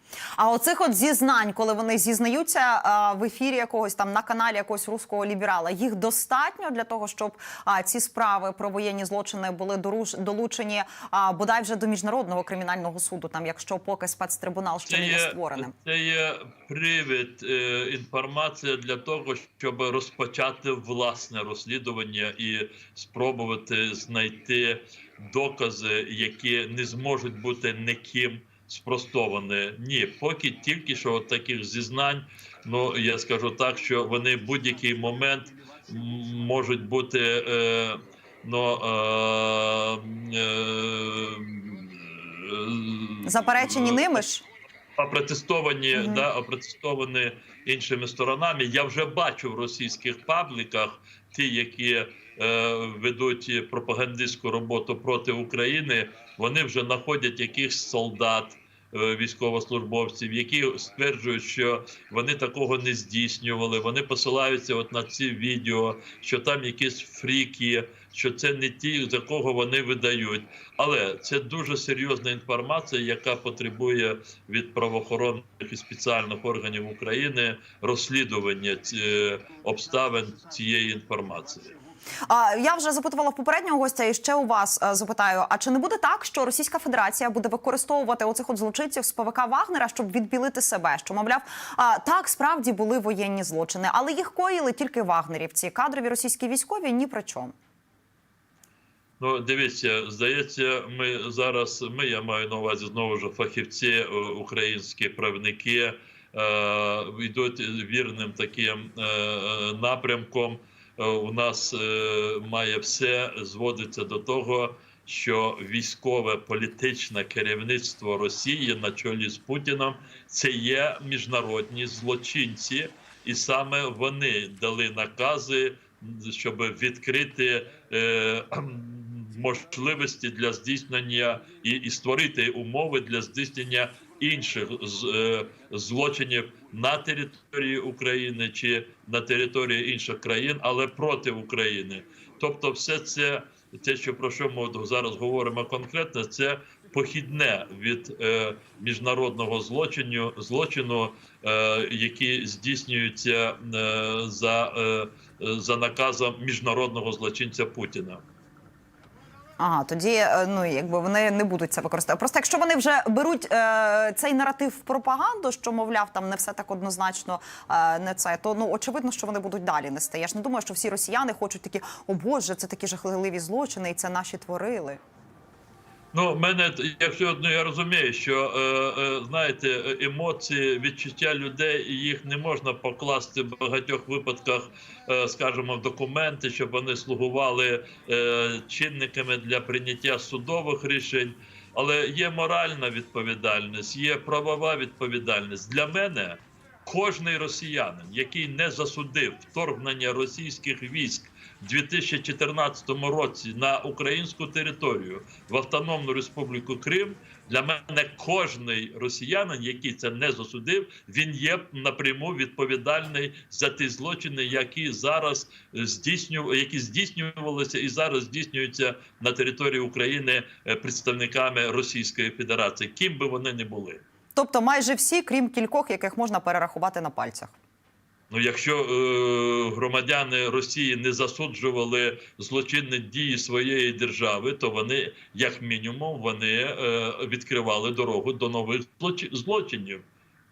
А оцих от зізнань, коли вони зізнаються а, в ефірі якогось там на каналі якогось руського ліберала, їх достатньо для того, щоб а, ці справи про воєнні злочини були доруш- долучені а, бодай вже до міжнародного кримінального суду, там якщо поки спецтрибунал ще не є створеним. це є привід е, інформація для того, щоб розпочати власне розслідування і спробувати знайти докази, які не зможуть бути ніким спростовані. Ні, поки тільки що от таких зізнань. Ну я скажу так, що вони в будь-який момент можуть бути. Е, ну, е, е, Заперечені ними ж. опротестовані, Мгм. да, опротестовані іншими сторонами. Я вже бачу в російських пабліках ті, які е, ведуть пропагандистську роботу проти України. Вони вже знаходять якихось солдат. е, Військовослужбовців, які стверджують, що вони такого не здійснювали. Вони посилаються от на ці відео, що там якісь фріки, що це не ті, за кого вони видають. Але це дуже серйозна інформація, яка потребує від правоохоронних і спеціальних органів України розслідування ці- обставин цієї інформації. А я вже запитувала в попереднього гостя, і ще у вас е, запитаю: а чи не буде так, що Російська Федерація буде використовувати оцих от злочинців з ПВК Вагнера, щоб відбілити себе? Що мовляв, а, так справді були воєнні злочини, але їх коїли тільки вагнерівці. Кадрові російські військові ні при чому. Ну, дивіться, здається, ми зараз, ми, я маю на увазі знову ж фахівці, е, українські правники, е, йдуть вірним таким е, е, напрямком. Е, у нас е, має все зводиться до того, що військове політичне керівництво Росії на чолі з Путіном це є міжнародні злочинці, і саме вони дали накази, щоб відкрити. Е, можливості для здійснення і, і створити умови для здійснення інших е, злочинів на території України чи на території інших країн, але проти України. Тобто, все це, те, що про що ми зараз говоримо конкретно, це похідне від е, міжнародного злочину, злочину, е, які здійснюються е, за, е, за наказом міжнародного злочинця Путіна. Ага, тоді е, ну якби вони не будуть це використовувати. Просто якщо вони вже беруть е, цей наратив в пропаганду, що мовляв, там не все так однозначно е, не це, то ну очевидно, що вони будуть далі нести. Я ж не думаю, що всі росіяни хочуть такі, о Боже, це такі жахливі злочини, і це наші творили. Ну, мене якщо ну, я розумію, що е, е, знаєте, емоції, відчуття людей їх не можна покласти в багатьох випадках, е, скажімо, в документи, щоб вони слугували е, чинниками для прийняття судових рішень. Але є моральна відповідальність, є правова відповідальність. Для мене кожний росіянин, який не засудив вторгнення російських військ 2014 році на українську територію в Автономну Республіку Крим, для мене кожний росіянин, який це не засудив, він є напряму відповідальний за ті злочини, які зараз здійснюв, які здійснювалися і зараз здійснюються на території України е, представниками Російської Федерації, ким би вони не були. Тобто майже всі, крім кількох, яких можна перерахувати на пальцях. Ну, якщо е, громадяни Росії не засуджували злочинні дії своєї держави, то вони, як мінімум, вони е, відкривали дорогу до нових злочин- злочинів.